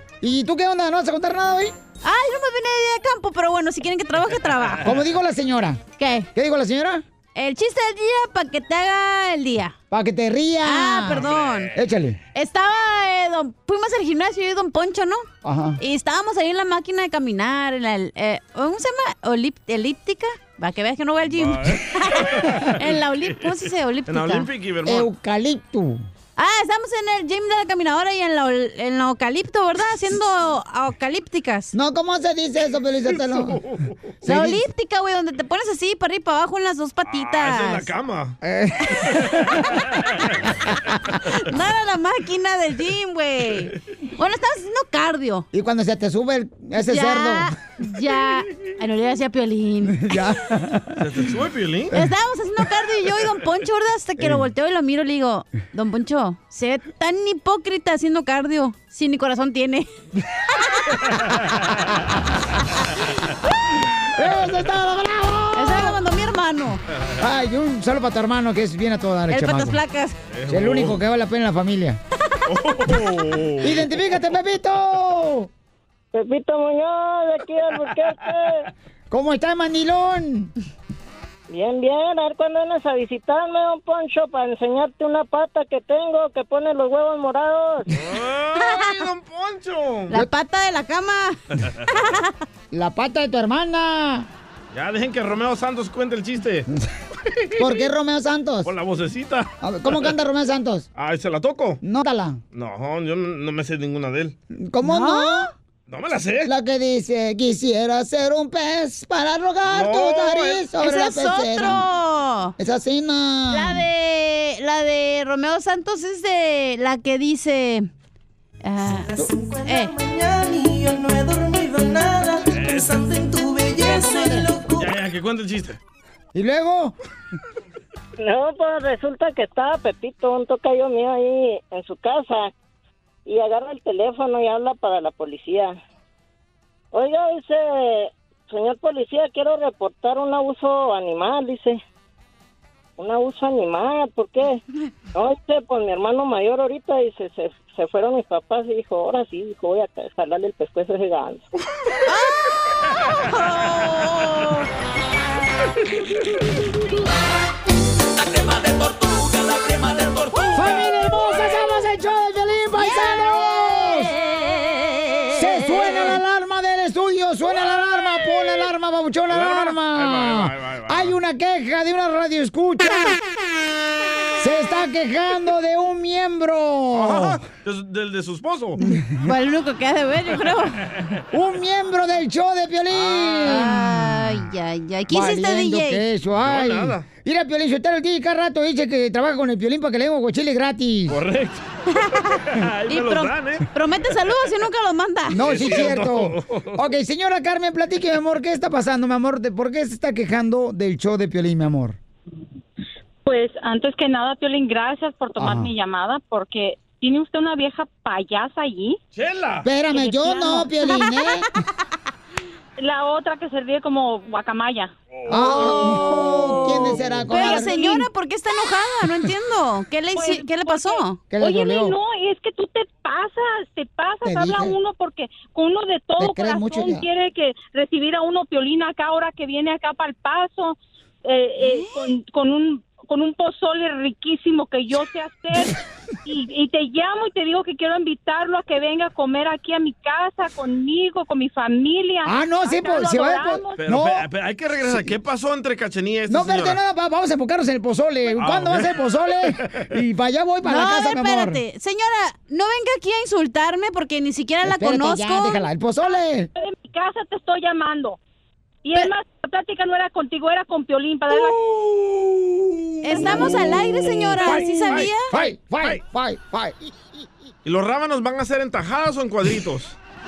¿Y tú qué onda? ¿No vas a contar nada hoy? no me vine de campo, pero bueno, si quieren que trabaje, trabaja. Como dijo la señora. ¿Qué? ¿Qué dijo la señora? El chiste del día para que te haga el día. Para que te rías. Ah, perdón. Échale. Estaba, eh, don- fuimos al gimnasio y don Poncho, ¿no? Ajá. Y estábamos ahí en la máquina de caminar, en la, el- eh, ¿cómo se llama? Olip- elíptica. Va, que veas que no voy al gym. en la olip, ¿cómo se dice? ¿eh? En la Olíptica. Olympic y Vermont. Eucalipto. ah, estamos en el gym de la caminadora y en la, ol- en la eucalipto, ¿verdad? Haciendo eucalípticas. No, ¿cómo se dice eso, Felicitelo? Se La dice- olíptica, güey, donde te pones así para arriba y para abajo en las dos Ah, esa es la patitas. cama. Eh, Nada la máquina del gym, güey. Bueno, estamos haciendo cardio. y cuando se te sube el- ese ya, ya. Ay, no le decía piolín. cerdo. Ya. ¿Se te sube, Piolín? Estábamos haciendo cardio y yo y Don Poncho, ¿verdad? Hasta que lo volteo y lo miro y le digo, Don Poncho, se ve tan hipócrita haciendo cardio, si ni corazón tiene. ¡Eso es todo, bravo! Eso me lo mandó mi hermano, Ay, un saludo para tu hermano que es bien a todo dar, el el chamaco. Patas Flacas. Es el único que vale la pena en la familia. Oh. ¡Identifícate, Pepito! Pepito Muñoz, de aquí de Albuquerque. ¿Cómo está, Manilón? Bien, bien, a ver cuándo vienes a visitarme, don Poncho, para enseñarte una pata que tengo que pone los huevos morados. ¡Ay, don Poncho! La pata de la cama. La pata de tu hermana. Ya dejen que Romeo Santos cuente el chiste. ¿Por qué Romeo Santos? Con la vocecita. A ver, ¿Cómo canta Romeo Santos? Ay, ¿se la toco? Nótala. No, yo no, no me sé ninguna de él. ¿Cómo no? No me la sé. La que dice, quisiera ser un pez para rogar No, tu nariz es- sobre Ese la es pecera. otro. Es así, no. La de, la de Romeo Santos es de la que dice... ah, eh, Ya, ya, que cuente el chiste. Y luego, No, pues resulta que estaba Pepito, un tocayo mío ahí en su casa y agarra el teléfono y habla para la policía. Oiga, dice, señor policía, quiero reportar un abuso animal, dice. Un abuso animal, ¿por qué? No, dice, pues mi hermano mayor ahorita, dice, se, se fueron mis papás y dijo, ahora sí, dijo, voy a ca- jalarle el pescuezo a ese ganso. La crema de tortuga, la crema de tortuga. babuchón, la Ahí va, alarma. ahí va, ahí va, ahí Hay una queja de una radio escucha. Se está quejando de un miembro. De- del de su esposo. Fue el único que ha de ver, yo creo. Un miembro del show de Piolín. Ay, ay, ay. ¿Qué hiciste, DJ? Eso, ay. No, nada. Mira, Piolín, yo el DJ cada rato dice que trabaja con el Piolín para que le den guachiles gratis. Correcto. Y pro- ¿eh? promete saludos y nunca los manda. No, sí es cierto. Ok, señora Carmen, platique, mi amor, ¿qué está pasando, mi amor? ¿De- ¿Por qué se está quejando del show de Piolín, mi amor? Pues antes que nada, Piolín, gracias por tomar Ajá. mi llamada porque tiene usted una vieja payasa allí. ¡Chela! Espérame, yo no, Piolín, ¿eh? La otra que se ríe como guacamaya. Oh, ¿quién será? Con Pero Martín. señora, ¿por qué está enojada? No entiendo. ¿Qué le, hici- ¿qué le pasó? Pues, Oye, no, es que tú te pasas, te pasas, Te habla dije. uno porque con uno de todo Te crees corazón mucho ya. quiere que recibir a uno Piolín acá ahora que viene acá para el paso eh, eh, con, con un con un pozole riquísimo que yo sé hacer y, y te llamo y te digo que quiero invitarlo a que venga a comer aquí a mi casa conmigo, con mi familia. Ah, no, sí, Acá pues, lo se va de adoramos. po- Pero, No. pe- pero hay que regresar. ¿Qué pasó entre Cachanilla y esta No, señora? espérate, nada, va- vamos a enfocarnos en el pozole. Ah, ¿Cuándo ok. va a ser el pozole? Y para allá voy, para no, la casa, mi amor. espérate. Señora, no venga aquí a insultarme porque ni siquiera la Espérate, conozco. ya, déjala, el pozole. Estoy en mi casa, te estoy llamando. Y es más, la plática no era contigo, era con Piolín para darle Estamos al aire, señora. ¿Sí sabía? ¡Fai, fai, fai, fai! ¿Y los rábanos van a ser en tajadas o en cuadritos?